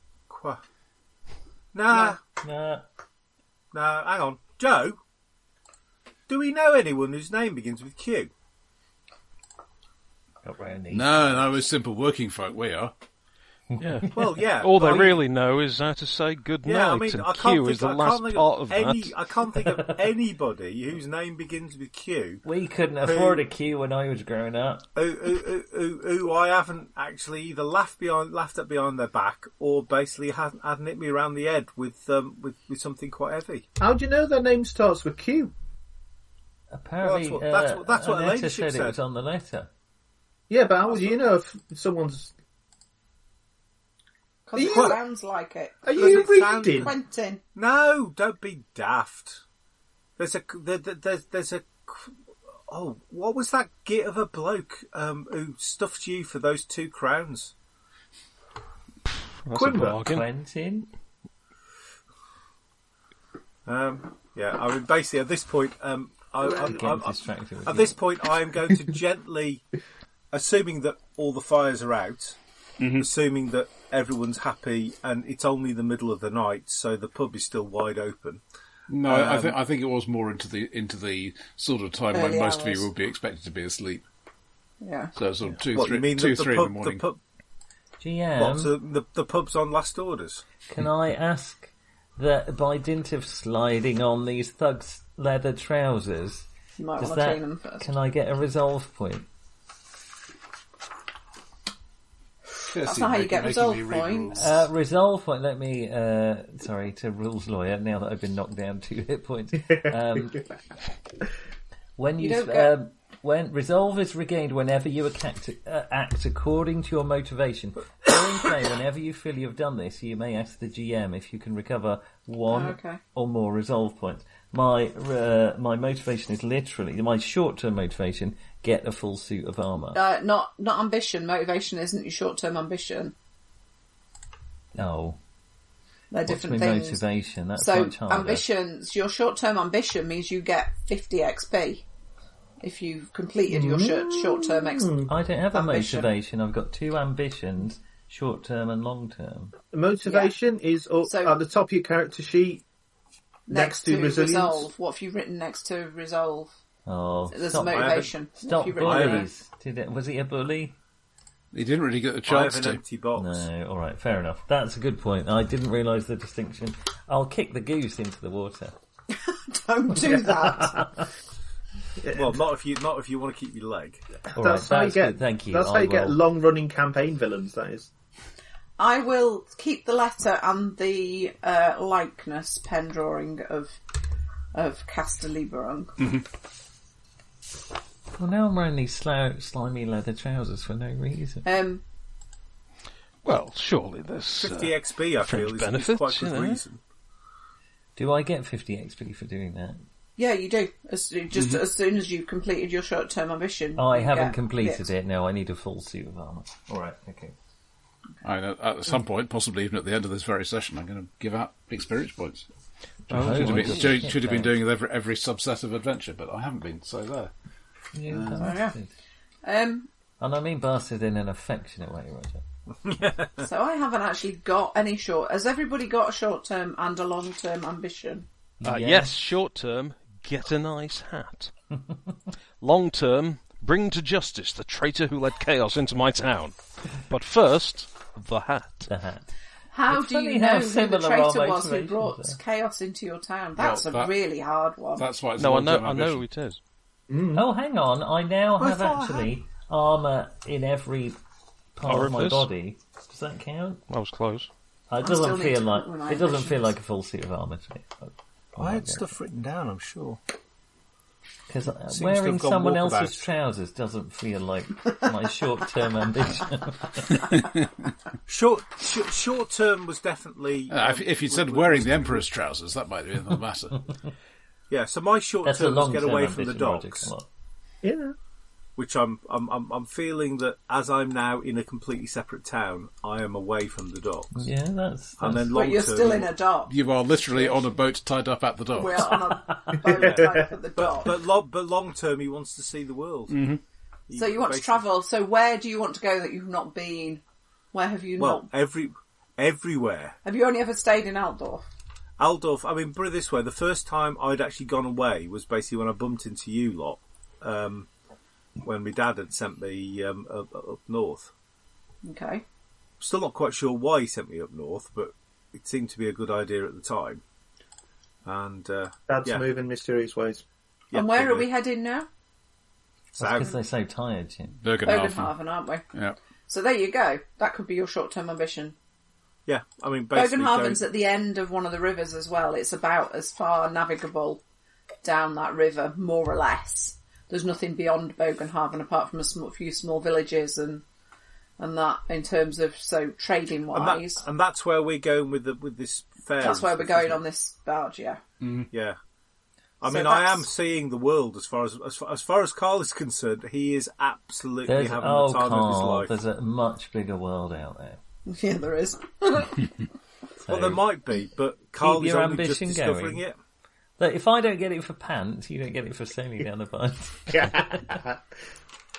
Qua. Nah, Nah. nah, hang on. Joe? Do we know anyone whose name begins with Q? Not really. No, no, we're simple working folk. We are. Yeah. Well, yeah. All they but I- really know is how to say good night, Yeah, I mean, and I can't Q think, is the I last can't think part of of any, that. I can't think of anybody whose name begins with Q We couldn't Who- afford a queue when I was growing up. who, who, who, who, who I haven't actually either laughed behind, laughed at behind their back, or basically hasn't, hasn't hit me around the head with um with, with something quite heavy. How do you know their name starts with Q? Apparently, Well, that's what- that's what- that's uh, what Annetta Elaine should said, said. it was on the letter. Yeah, but how would you know if someone's Because it What? sounds like it. Are Does you it sound- reading? Quentin. No, don't be daft. There's a there, there- there's there's a oh what was that git of a bloke um, who stuffed you for those two crowns? That's Quimber. a bargain. Quentin? Um, yeah, I mean basically at this point, um, I, I'm, Getting I'm, distracted with at you. this point I am going to gently, assuming that all the fires are out, Mm-hmm. assuming that everyone's happy and it's only the middle of the night, so the pub is still wide open. No, I think I think it was more into the into the sort of time when Early most of you hours. will be expected to be asleep. Yeah. So sort of two, what three, you mean? two, the, the three pub, in the morning. The pub, GM, what, so the, the pub's on last orders. can I ask that by dint of sliding on these thugs' leather trousers, You might does want to that, clean them first. can I get a resolve point? Yes, That's you're not how you making- get making resolve me read points. rules. Uh, resolve point, let me, uh, sorry, to rules lawyer, now that I've been knocked down two hit points. Um, when you, You don't sp- get- um, when resolve is regained whenever you act, uh, act according to your motivation. During play, whenever you feel you've done this, you may ask the GM if you can recover one Oh, okay. or more resolve points. My, uh, my motivation is literally, my short-term motivation, get a full suit of armour. Uh, not not ambition. Motivation isn't your short term ambition. Oh, what's They're my different things. motivation? That's So much harder. ambitions. Your short term ambition means you get fifty XP if you've completed your Mm. short term XP. I don't have a Ambition. motivation. I've got two ambitions, short term and long term. Motivation is up So- at the top of your character sheet. Next to resilience. resolve. What have you written next to resolve? Oh, There's stop, motivation. What have stop you written there? bullies. Did it, was he a bully? He didn't really get the I have chance an to. empty box. No, alright, fair enough. That's a good point. I didn't realise the distinction. I'll kick the goose into the water. Don't do that. Well, not if you not if you want to keep your leg. Alright, that's how you get. good. Thank you. That's how I you get will- long-running campaign villains. That is. I will keep the letter and the uh, likeness pen drawing of of Castelliberung. Well, now I'm wearing these slow, slimy leather trousers for no reason. Um, Well, surely there's. uh, Fifty XP, I fringe feel, is, is benefits, quite a you good know. reason. Do I get 50 XP for doing that? yeah, you do. As, just as soon as you've completed your short term ambition. Mm-hmm. Oh, I you haven't get completed it. No, I need a full suit of armour. Alright, okay. I know, at some point, possibly even at the end of this very session, I'm going to give out experience points. Oh, Should have I been, see. should, should have been Okay. doing it every, every subset of adventure, but I haven't been. So there. You bastard. Um, And I mean bastard in an affectionate way, Roger. So I haven't actually got any short. Has everybody got a short term and a long term ambition? Uh, Yeah. Yes, short term, get a nice hat. Long term, bring to justice the traitor who led chaos into my town. But first, the hat. The hat. How It's do funny you how know who the similar traitor our was who motivations brought are. chaos into your town? That's Well, a that- really hard one. That's why it's No, I a know, long-term I know ambition. it is. Oh, hang on. I now I have thought I actually armour in every part of my Orifice? body. Does that count? That was close. Uh, It still doesn't need feel to like put my it doesn't feel ambitions. like a full suit of armour to me. Oh, I had stuff written down. I'm sure. Because to wearing have gone someone walkabout. else's trousers doesn't feel like my short-term ambition. Short sh- short term was definitely. Uh, if, if you'd said wearing the emperor's trousers, that might be another matter. Yeah, so my short That's a term was long-term get away from ambition. the Roger, docks, come on. Yeah. which I'm, I'm I'm I'm feeling that as I'm now in a completely separate town, I am away from the docks, Yeah, that's. and then long but you're term. still in a dock. you are literally on a boat tied up at the dock. We're on a boat type at the dock. But but, lo- but long term, he wants to see the world. so you want to basically- travel. So where do you want to go that you've not been? Where have you Well, not? every everywhere. Have you only ever stayed in Altdorf? Aldorf, I mean, put it this way: the first time I'd actually gone away was basically when I bumped into you lot, um, when my dad had sent me um, up, up north. Okay. Still not quite sure why he sent me up north, but it seemed to be a good idea at the time. And uh, Dad's yeah, moving mysterious ways. yeah, and where are we probably heading now? Because South. they're so tired, Jim. Bergenhafen. Bodenhaven, aren't we? Yeah. So there you go. That could be your short term ambition. Yeah, I mean, basically, Bogenhaven's going- at the end of one of the rivers as well. It's about as far navigable down that river, more or less. There's nothing beyond Bogenhaven apart from a sm- few small villages and and that in terms of so trading And, wise. that, and that's where we're going with the with this fair. That's and where we're stuff, going isn't on this barge, yeah. it? Yeah. I So mean, I that's- am seeing the world as far as as far as, far as Carl is concerned. He is absolutely There's, having oh, the time of his Carl, life. there's a much bigger world out there. Yeah, there is. So, Well, there might be, but Carl is your only just ambition discovering going. it. Look, if I don't get it for pants, you don't get it for sailing down the pond.